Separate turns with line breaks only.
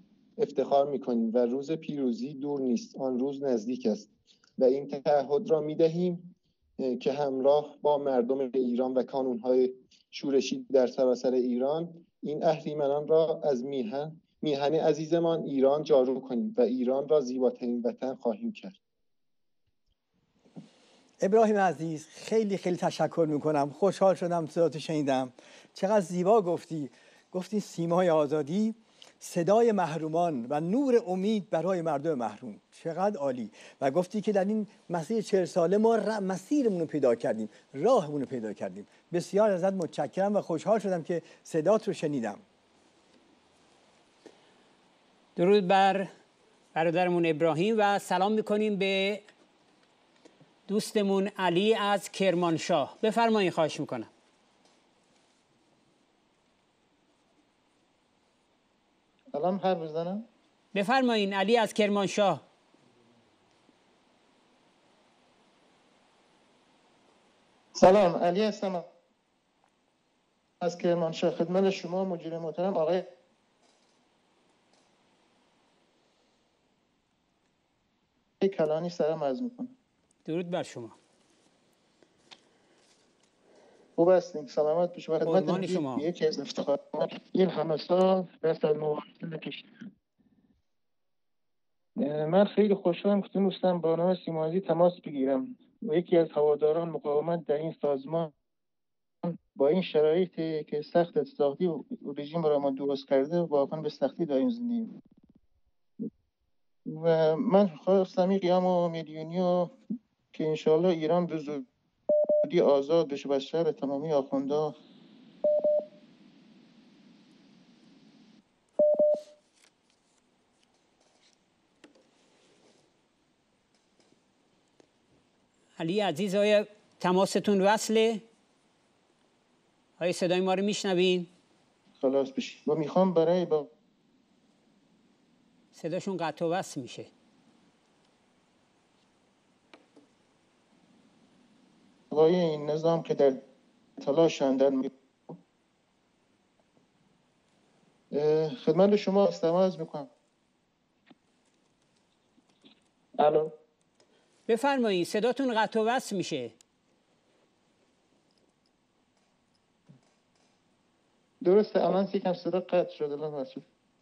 افتخار می کنیم و روز پیروزی دور نیست آن روز نزدیک است و این تعهد را می دهیم که همراه با مردم ایران و کانونهای شورشی در سراسر ایران این اهریمنان را از میهن میهن عزیزمان ایران جارو کنیم و ایران را زیباترین وطن خواهیم کرد.
ابراهیم عزیز خیلی خیلی تشکر می‌کنم. خوشحال شدم صداتو شنیدم. چقدر زیبا گفتی. گفتی سیمای آزادی صدای محرومان و نور امید برای مردم محروم. چقدر عالی. و گفتی که در این مسیر چهل ساله ما مسیرمون رو پیدا کردیم. راهمون رو پیدا کردیم. بسیار ازت متشکرم و خوشحال شدم که صدات رو شنیدم.
درود بر برادرمون ابراهیم و سلام می‌کنیم به دوستمون علی از کرمانشاه. بفرمایید خواهش می‌کنم.
سلام هر بزنم
بفرمایین علی از کرمانشاه.
سلام علی هستم. از کرمانشاه. خدمت شما مجری محترم آقای کلانی سلام عرض می‌کنم.
درود بر شما.
خوب هستیم. سلامت بشه
خدمت شما.
یکی از افتخار این همه سال دست از کشیدم من خیلی خوشحالم که تونستم با نام سیمازی تماس بگیرم. و یکی از هواداران مقاومت در این سازمان با این شرایطی که سخت ساختی و رژیم را ما درست کرده واقعا به سختی داریم زندگی و من خواستم این قیام و میلیونی و که انشالله ایران به زودی آزاد بشه و شهر تمامی آخونده
علی عزیز های تماستون وصله؟ های صدای ما رو میشنوین؟
خلاص بشی و می‌خوام برای با
صداشون قطع و وصل میشه.
آقای این نظام که در تلاش در خدمت شما استماز می‌کنم. الو.
بفرمایید صداتون قطع و وصل میشه.
درسته الان یکم صدا قطع شده الان